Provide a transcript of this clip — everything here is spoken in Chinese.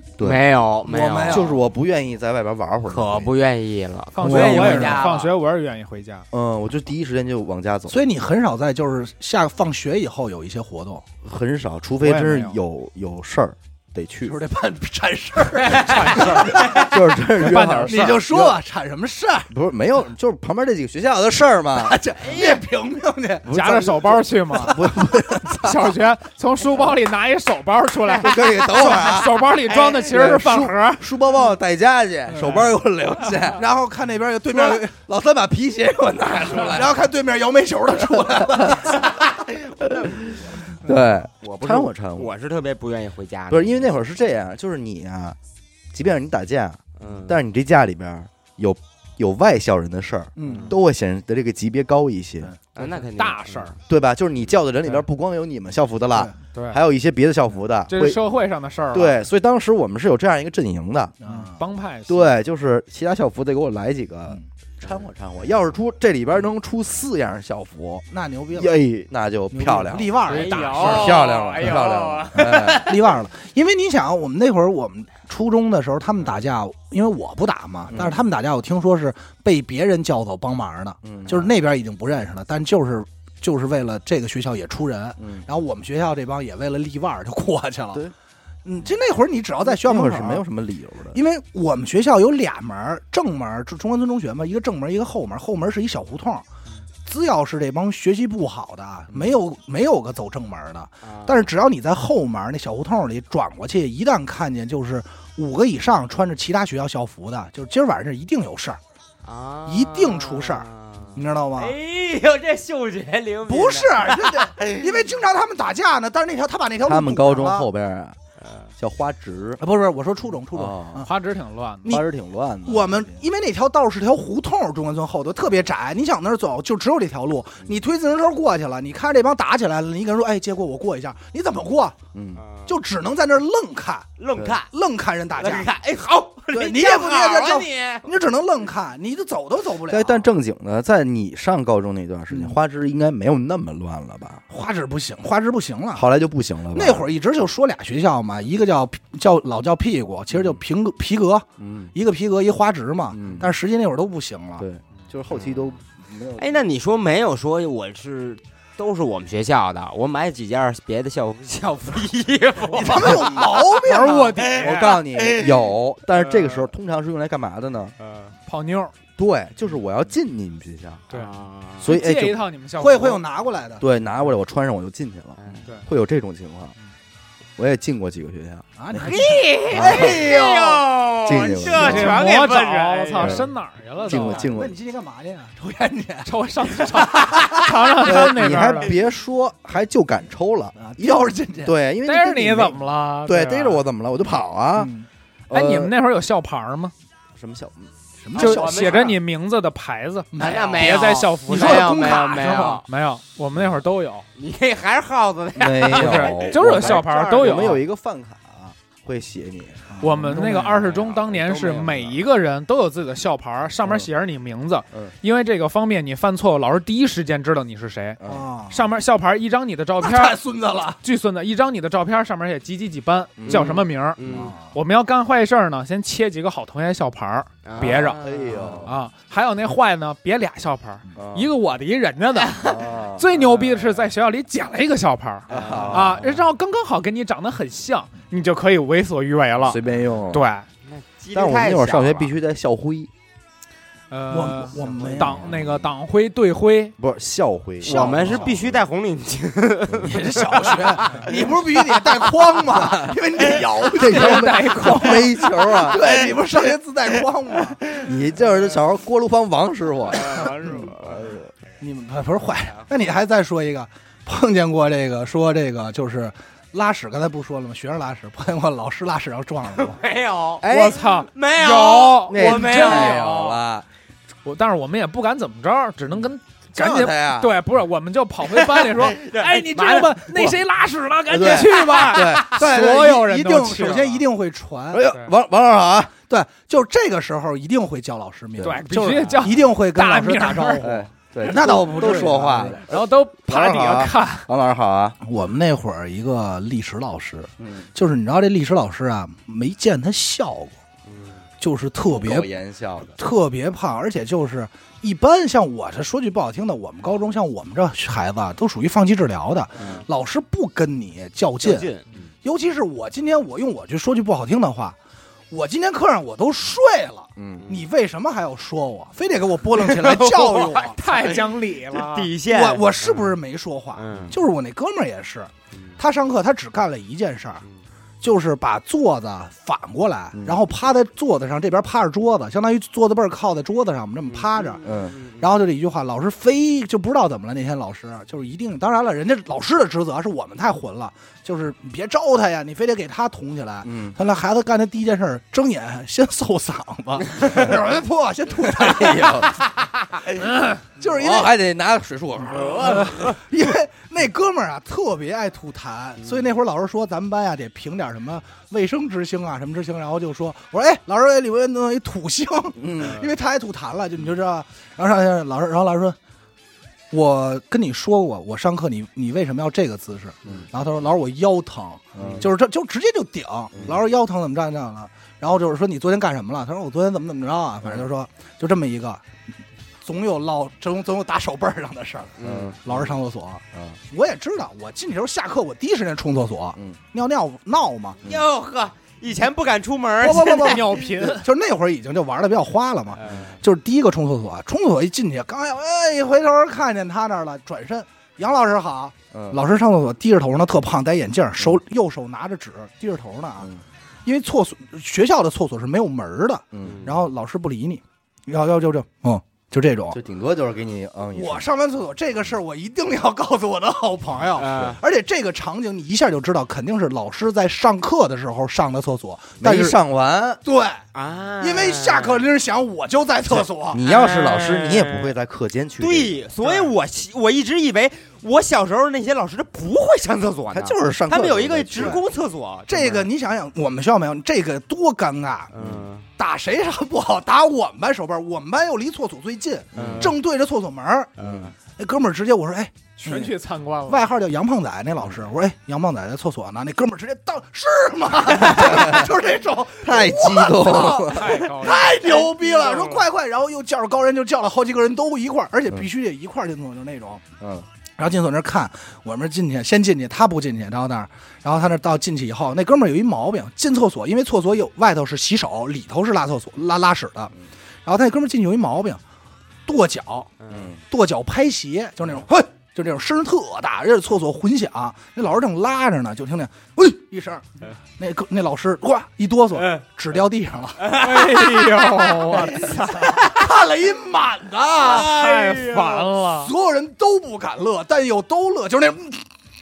对。没有没有。就是我不愿意在外边玩会儿。可不愿意了。放学我也是，回家放学我也是愿意回家。嗯，我就第一时间就往家走，所以你很少在就是下放学以后有一些活动，很少，除非真是有有事儿得去就，是得办产事儿。就是真是约好办点事你就说吧，产什么事儿？不是没有，就是旁边这几个学校的事儿嘛。这叶萍萍去，夹着手包去吗？不不，小学从书包里拿一手包出来，哥你等会儿啊，手包里装的其实是饭盒。书包帮我带家去，手包给我留下。然后看那边有对面，老三把皮鞋给我拿出来。然后看对面摇煤球的出来了。对，我不是掺和掺和。我是特别不愿意回家的，不是因为那会儿是这样，就是你啊，即便是你打架，嗯，但是你这架里边有有外校人的事儿，嗯，都会显得这个级别高一些，啊那肯定。大事儿，对吧？就是你叫的人里边不光有你们校服的了，对，还有一些别的校服的，会这是社会上的事儿了。对，所以当时我们是有这样一个阵营的，嗯。帮派，对，就是其他校服得给我来几个嗯掺和掺和，要是出这里边能出四样校服，那牛逼了，耶，那就漂亮了，立腕儿哎呦大事儿漂亮了，哎漂亮了，哎，立腕了。因为你想，我们那会儿我们初中的时候，他们打架，因为我不打嘛嗯，但是他们打架，我听说是被别人叫走帮忙的，嗯。就是那边已经不认识了，但就是就是为了这个学校也出人，嗯，然后我们学校这帮也为了立腕儿就过去了。对，嗯，就那会儿你只要在学校门口是没有什么理由的，因为我们学校有俩门儿，正门儿就中关村中学嘛，一个正门，一个后门。后门是一小胡同，只要是这帮学习不好的，没有没有个走正门的。啊。但是只要你在后门那小胡同里转过去，一旦看见就是五个以上穿着其他学校校服的，就是今儿晚上这一定有事儿，啊。一定出事儿你知道吗？哎呦，这嗅觉灵敏不是，因为经常他们打架呢，但是那条他把那条路他们高中后边啊叫花直，啊，不是不是，我说初中初中，哦嗯花直挺乱的。你花直挺乱的。我们因为那条道是条胡同，中关村后头特别窄，你想那儿走就只有这条路，你推自行车过去了，你看这帮打起来了，你跟人说，哎，结果我过一下，你怎么过？嗯，就只能在那儿愣看，愣看愣看人打架，你看，哎，好，对你 你也不你也叫你你就只能愣看，你就走都走不了但。但正经的，在你上高中那段时间，嗯花枝应该没有那么乱了吧？花枝不行，花枝不行了。后来就不行了吧？那会儿一直就说俩学校嘛，一个叫叫老叫屁股，其实就平格皮革，嗯，一个皮革一花枝嘛。嗯但是实际那会儿都不行了。对，就是后期都没有。哎，那你说没有说我是都是我们学校的，我买几件别的校服校服衣服，你他妈有毛病啊！玩卧底，我告诉你，有，但是这个时候通常是用来干嘛的呢？泡妞，对，就是我要进你们学校，对。啊所以哎，借一套你们校服。会会有拿过来的。对拿过来我穿上我就进去了，会有这种情况。我也进过几个学校，啊！你 还哎呦进去这全给魔问人，我操，对伸哪儿去了？进过进过那你。今天干嘛去啊？抽烟去抽上尝尝尝他们那你还，别说，还就敢抽了。要是进去。对，因为逮着你怎么了？对，逮着我怎么了？我就跑啊！嗯哎，呃你们那会儿有校牌吗？什么小什么就写着你名字的牌子。没有别在校服上没有没有没有没有，我们那会儿都有。你那还是耗子呢？没不有，就是有校牌都有我们有一个饭卡会写你，我们那个二十中当年是每一个人都有自己的校牌，上面写着你名字嗯，因为这个方便你犯错误，老师第一时间知道你是谁。上面校牌一张你的照片太，孙子了。巨孙子，一张你的照片，上面写几几几班，嗯。叫什么名儿。嗯，我们要干坏事儿呢，先切几个好同学校牌儿别着。哎呦。啊，还有那坏呢，别俩校牌一个我的，一人家的。啊。最牛逼的是在学校里捡了一个校牌儿。啊。啊，然后刚刚好跟你长得很像，你就可以为所欲为了。随便用。，对，那几率但是我们那会儿上学必须带校徽，呃，我我们党那个党徽队徽，不是校徽，我们是必须戴红领巾，你是小学，你不是必须得带筐吗？因为你得摇这条带框没球啊！对，你不是上学自带筐吗？你就是小时候锅炉房王师傅，你们不是坏，那你还再说一个，碰见过这个说这个就是拉屎，刚才不说了吗？学生拉屎，碰见过老师拉屎然后撞了吗？没有，哎我操，没有我没有有了，我但是我们也不敢怎么着，只能跟赶紧叫他呀！对，不是，我们就跑回班里说，哎，你知道吗？那谁拉屎了，赶紧对去吧。对，对，所有人一定都去了首先一定会传哎，呦，王王老师好啊！对，就这个时候一定会叫老师名，对必就是须叫一定会跟老师名打招呼。哎，对，那倒不都说话了。然后都趴底下看，王老师好啊！我们那会儿一个历史老师，嗯，就是你知道这历史老师啊，没见他笑过，就是特别苟言笑的，特别胖，而且就是一般像我这说句不好听的，我们高中像我们这孩子啊，都属于放弃治疗的，嗯。老师不跟你较劲，劲，尤其是我今天我用我去说句不好听的话，我今天课上我都睡了，嗯，你为什么还要说我，非得给我拨楞起来教育我？太讲理了。底线，我我是不是没说话？嗯就是我那哥们儿也是，嗯他上课他只干了一件事儿，嗯就是把座子反过来，嗯然后趴在座子上，这边趴着桌子，相当于桌子背儿靠在桌子上，我们这么趴着。嗯然后就这一句话，老师非就不知道怎么了。那天老师就是一定，当然了，人家老师的职责是我们太混了，就是你别招他呀，你非得给他捅起来。嗯，他那孩子干的第一件事儿，睁眼先搜嗓子，有人破先吐痰，哎呦，就是因为我还得拿水漱口，因为那哥们儿啊特别爱吐痰，所以那会儿老师说咱们班呀得评点什么卫生之星啊什么之星，然后就说我说哎老师哎里边弄一土星，嗯 因为他爱吐痰了，就你就知道，然后上去老师然后老师说。我跟你说过，我上课你你为什么要这个姿势？嗯然后他说老师我腰疼，嗯就是这就直接就顶，老师腰疼怎么着这样了？然后就是说你昨天干什么了？他说我昨天怎么怎么着啊？反正就说就这么一个，总有落总总有打手背上的事儿。嗯老师上厕所，嗯我也知道，我进去时候下课，我第一时间冲厕所，嗯尿尿闹嘛。哟呵，以前不敢出门，不不不不，尿频，就是那会儿已经就玩的比较花了嘛。嗯。就是第一个冲厕所，冲厕所一进去，刚要哎一回头看见他那儿了，转身，杨老师好，嗯。老师上厕所低着头呢，特胖，戴眼镜，手右手拿着纸，低着头呢啊。嗯。因为厕所学校的厕所是没有门儿的，嗯，然后老师不理你，要要就就嗯就这种就。顶多就是给你嗯，我上完厕所这个事儿，我一定要告诉我的好朋友。嗯而且这个场景你一下就知道，肯定是老师在上课的时候上的厕所，但没是上完。对，啊，因为下课铃响，我就在厕所。你要是老师，你也不会在课间去。，对，所以我希我一直以为我小时候那些老师他不会上厕所呢，他就是上课。他们有一个职。工厕所，这个你想想，我们学校没有，这个多尴尬。嗯打谁上不好，打我们班手背，我们班又离厕所最近，嗯正对着厕所门儿。嗯那哥们儿直接我说，哎，全去参观了。外号叫杨胖仔那老师，我说，哎，杨胖仔在厕所呢。那哥们儿直接当是吗？就是这种，太激动了，太牛逼了！说快快，然后又叫着高人，就叫了好几个人都一块儿，而且必须得一块儿进厕所，就那种。嗯然后进厕所那儿看，我们进去，先进去，他不进去，然后那儿，然后他那儿到进去以后，那哥们儿有一毛病，进厕所，因为厕所有外头是洗手，里头是拉厕所拉拉屎的，然后他那哥们儿进去有一毛病，跺脚，嗯。跺脚拍鞋，就是那种，嘿，就这种声儿特大，而且厕所混响，那老师正拉着呢，就听见，喂一声，那个那老师呱一哆嗦，嗯纸掉地上了，哎呦，我操，看了一满的，太烦了。所有人都不敢乐，但又都乐，就是那种，